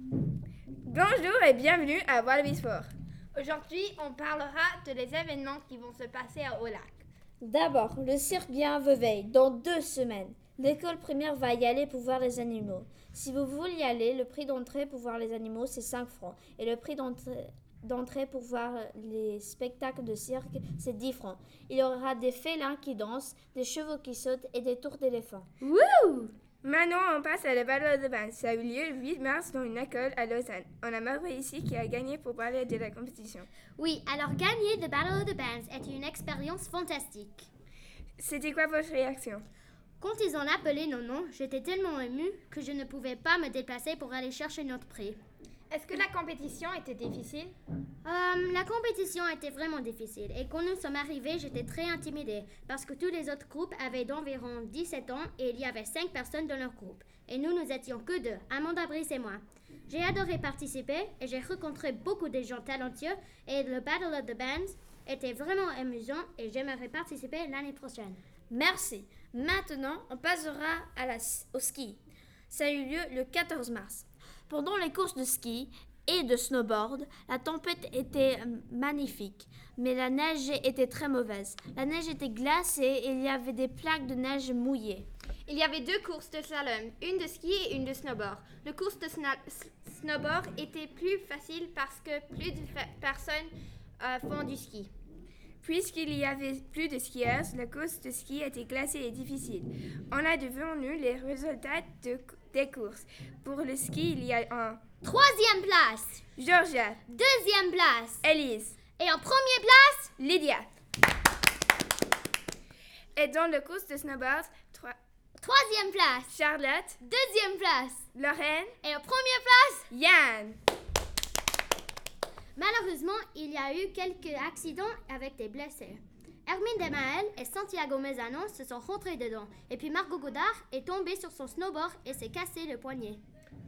Bonjour et bienvenue à Wallabies Fort. Aujourd'hui, on parlera de les événements qui vont se passer à Olac. D'abord, le cirque vient à Vevey dans deux semaines. L'école primaire va y aller pour voir les animaux. Si vous voulez y aller, le prix d'entrée pour voir les animaux, c'est 5 francs. Et le prix d'entrée- d'entrée pour voir les spectacles de cirque, c'est 10 francs. Il y aura des félins qui dansent, des chevaux qui sautent et des tours d'éléphants. Maintenant, on passe à la ballade de bain. Ça a eu lieu le 8 mars dans une école à Lausanne. On a Margot ici qui a gagné pour parler de la compétition. Oui, alors gagner The Battle of the Bands est une expérience fantastique. C'était quoi votre réaction Quand ils ont appelé nos noms, j'étais tellement émue que je ne pouvais pas me déplacer pour aller chercher notre prix. Est-ce que la compétition était difficile Euh, la compétition était vraiment difficile et quand nous sommes arrivés, j'étais très intimidée parce que tous les autres groupes avaient d'environ 17 ans et il y avait 5 personnes dans leur groupe. Et nous, nous étions que deux, Amanda Brice et moi. J'ai adoré participer et j'ai rencontré beaucoup de gens talentueux et le Battle of the Bands était vraiment amusant et j'aimerais participer l'année prochaine. Merci. Maintenant, on passera à la- au ski. Ça a eu lieu le 14 mars. Pendant les courses de ski et de snowboard, la tempête était euh, magnifique, mais la neige était très mauvaise. La neige était glacée et il y avait des plaques de neige mouillées. Il y avait deux courses de slalom, une de ski et une de snowboard. Le course de sna- s- snowboard était plus facile parce que plus de fa- personnes euh, font du ski. Puisqu'il y avait plus de skieurs, la course de ski était glacée et difficile. On a devant nous les résultats de- des courses. Pour le ski, il y a un Troisième place, Georgia, deuxième place Elise, et en première place, Lydia. Et dans le course de snowboard, trois- troisième place, Charlotte, deuxième place Lorraine, et en première place Yann. Malheureusement, il y a eu quelques accidents avec des blessés. Hermine Demael et Santiago Mezano se sont rentrés dedans, et puis Margot Godard est tombée sur son snowboard et s'est cassé le poignet.